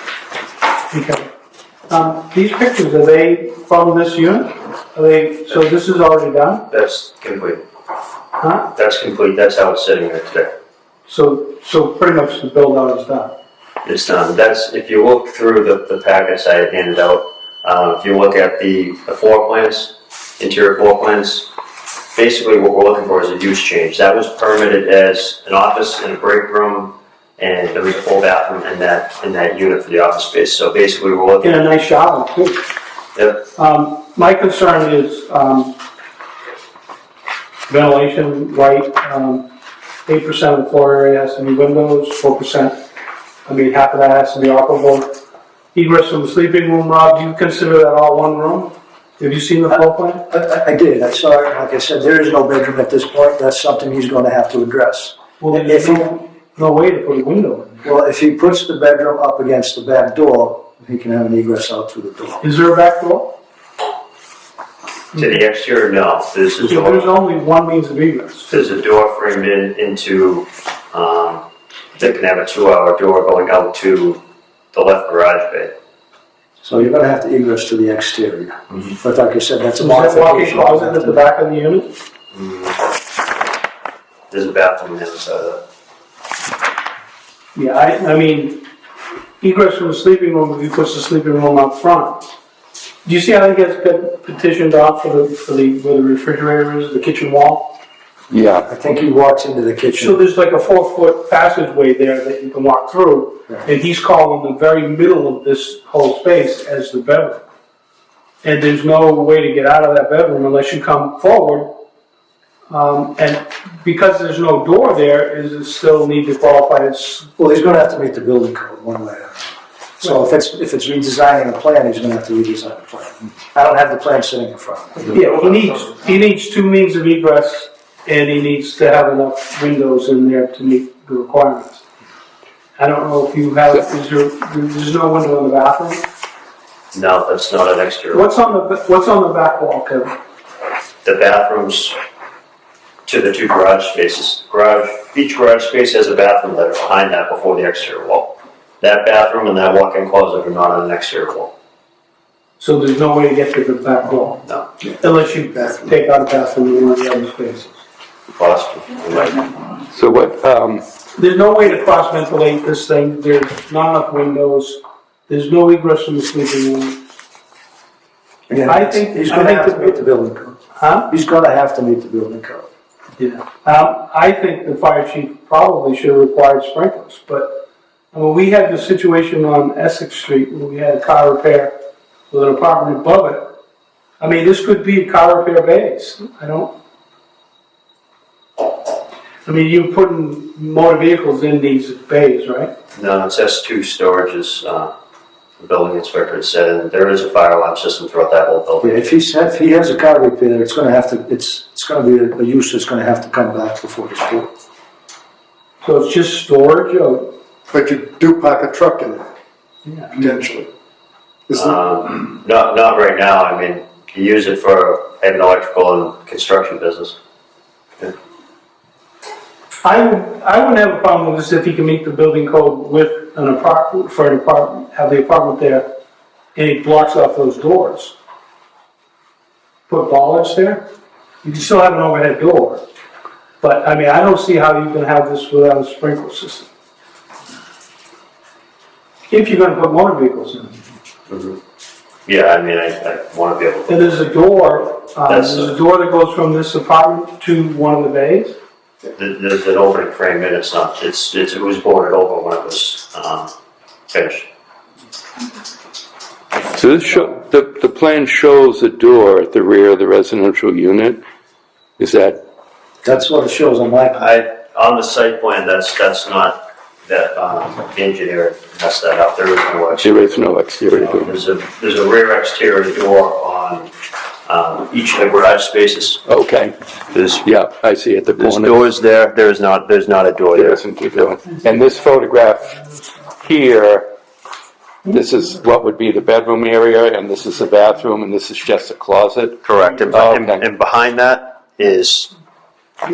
Okay. Um, These pictures, are they from this unit? Are they, so this is already done? That's complete. Huh? That's complete. That's how it's sitting there today. So, so pretty much the build out is done? It's done. That's, if you look through the, the packets I had handed out, uh, if you look at the, the floor plans, interior floor plans, basically what we're looking for is a use change. That was permitted as an office and a break room and there was a full bathroom in that, in that unit for the office space. So basically we're looking, In a nice shower, too. Yep. Um, My concern is um, ventilation, light, um, 8% of the floor area has to be windows, 4%, I mean, half of that has to be operable. Egress from the sleeping room, Rob, do you consider that all one room? Have you seen the floor plan? I- I, I did, I saw, it. like I said, there is no bedroom at this point, that's something he's gonna have to address. Well, If there's he, no- no way to put a window in. well, if he puts the bedroom up against the back door, he can have an egress out through the door. Is there a back door? to the exterior, no, this So is. there's only one means of egress. There's a door framed in into, um, they can have a two-hour door going out to the left garage bay. So you're gonna have to egress to the exterior. But like I said, that's a Is that Mm-hmm. walk-in modification. closet at the back of the unit? There's a bathroom uh, on the other side of Yeah, I, I mean, egress from the sleeping room, if you push the sleeping room up front. Do you see how it gets pet- petitioned off for the, for the, where the refrigerator is, the kitchen wall? Yeah. I think he walks into the So kitchen, there's like a four-foot passageway there that you can walk through, Yeah. and he's calling the very middle of this whole space as the bedroom. And there's no way to get out of that bedroom unless you come forward. Um, and because there's no door there, is it still need to qualify as, well, he's gonna have to meet the building code one way or another. So if it's, if it's redesigning a plan, he's gonna have to redesign the plan. I don't have the plan sitting in front of me. yeah, he needs, he needs two means of egress, and he needs to have enough windows in there to meet the requirements. I don't know if you have, is there, there's no window in the bathroom? the, no, that's not an exterior. What's on the, what's on the back wall, Kevin? The bathrooms to the two garage spaces, garage, each garage space has a bathroom that are behind that before the exterior wall. That bathroom and that walk-in closet are not on an exterior wall. So there's no way to get to the back wall? No. Unless you take out a bathroom in one of the other spaces. Possible, you might- So what, um, There's no way to cross ventilate this thing, there's not enough windows, there's no egress from the sleeping room. Again, I think- He's I gonna think have to the- meet the building code. Huh? He's gonna have to meet the building code. Yeah. Um, I think the fire chief probably should have required sprinklers, but, I mean, we had the situation on Essex Street, where we had a car repair with an apartment above it. I mean, this could be a car repair base, I don't. I mean, you're putting motor vehicles in these bays, right? No, it says two storages, uh, the building inspector had said, and there is a fire alarm system throughout that whole building. Yeah, if he's, if he has a car repair, it's gonna have to, it's, it's gonna be a- a use that's gonna have to come back before the board. So it's just storage or? But you do park a truck in there, Yeah. potentially. Isn't it? Um, not, not right now, I mean, you use it for, I have an electrical and construction business. I would, I wouldn't have a problem with this if he can meet the building code with an apartment, for an apartment, have the apartment there, and he blocks off those doors. Put bollards there, you can still have an overhead door, but, I mean, I don't see how you can have this without a sprinkler system. If you're gonna put motor vehicles in, Yeah, I mean, I, I wanna be able to, and there's a door, uh, That's- there's a door that goes from this apartment to one of the bays. there- there's an opening frame and it's not, it's, it's, it was boarded over when it was, um, finished. so this show, the, the plan shows a door at the rear of the residential unit? Is that, That's what it shows on my plan. I, on the site plan, that's, that's not, that, um, the engineer messed that up, there is no actually. there is no exterior Uh, door? There's a, there's a rear exterior door on um, each of the garage spaces. Okay, There's, yeah, I see at the there's corner. doors there, there is not, there's not a door There there. isn't a door. And this photograph here, this is what would be the bedroom area, and this is the bathroom, and this is just a closet? Correct, and, Oh, and okay. and behind that is